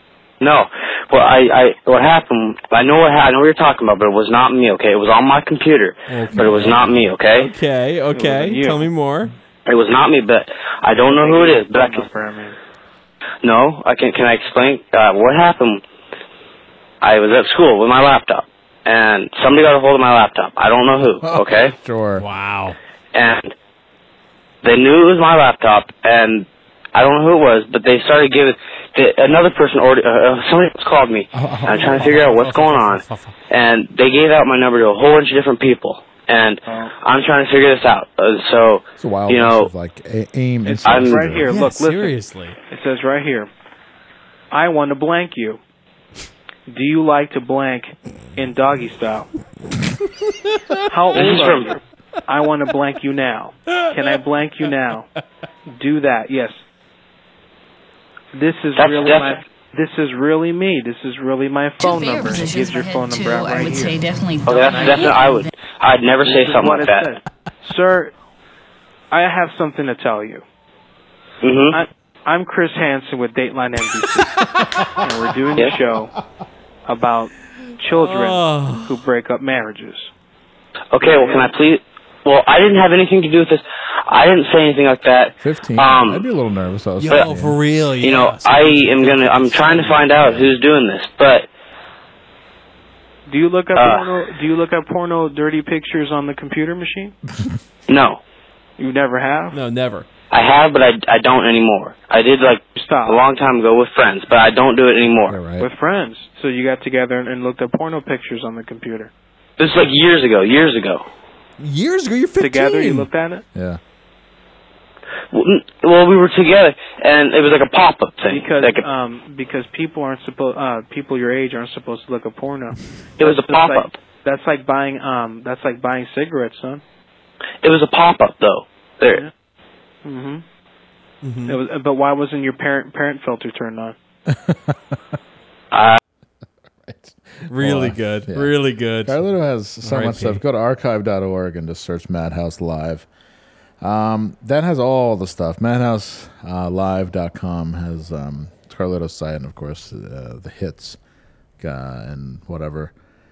No. Well, I, I, what happened? I know what ha- I know what you're talking about, but it was not me. Okay, it was on my computer, but it was not me. Okay. Okay. Okay. Tell me more. It was not me, but I don't know who it is. But I can. No, I can. Can I explain uh, what happened? I was at school with my laptop, and somebody got a hold of my laptop. I don't know who. Oh, Okay. Sure. Wow. And they knew it was my laptop, and I don't know who it was, but they started giving. The, another person ordered. Uh, uh, somebody else called me. and I'm trying to figure out what's going on, and they gave out my number to a whole bunch of different people, and I'm trying to figure this out. Uh, so It's a wild you know, mix of, like a- aim and it's- I'm- sensitive. right here. look, listen. It says right here, I want to blank you. Do you like to blank in doggy style? How old This is are from- you? I want to blank you now. Can I blank you now? Do that. Yes. This is That's- really that's- my. This is really me. This is really my phone favorite number. It positions gives in your my phone head, number out too. right I would here. say definitely Oh, that's definitely. I would. I'd never say This is something what like it that. says. Sir, I have something to tell you. Mm-hmm. I, I'm Chris Hansen with Dateline NBC, and we're doing a show about children Oh. who break up marriages. Okay, well, can I please? Well, I didn't have anything to do with this. I didn't say anything like that. Fifteen. Um, I'd be a little nervous. I was Yo, thinking. for you know, I am gonna. I'm trying to find out who's doing this, but Do you look up Uh. porno? Do you look up porno dirty pictures on the computer machine? no, You never have. No, never. I have, but I, I don't anymore. I did like Stop. a long time ago with friends, but I don't do it anymore. With friends, so you got together and, and looked up porno pictures on the computer. It was like years ago. Years ago. Years ago, you're 15. Together, you looked at it. Yeah. Well, n- well, we were together, and it was like a pop up thing. Because like a, um because people aren't supposed uh people your age aren't supposed to look at porno. it was a pop up. That's like buying um that's like buying cigarettes, son. It was a pop up though. Mhm. There. Mm-hmm. Mm-hmm. It was, but why wasn't your parent parent filter turned on? Uh, Really Well, good. yeah. Really good. Carlito has so R.I.P. much stuff. Go to archive.org and just search Madhouse Live. Um, that has all the stuff. uh, MadhouseLive.com has um, Carlito's site and, of course, uh, the hits uh, and whatever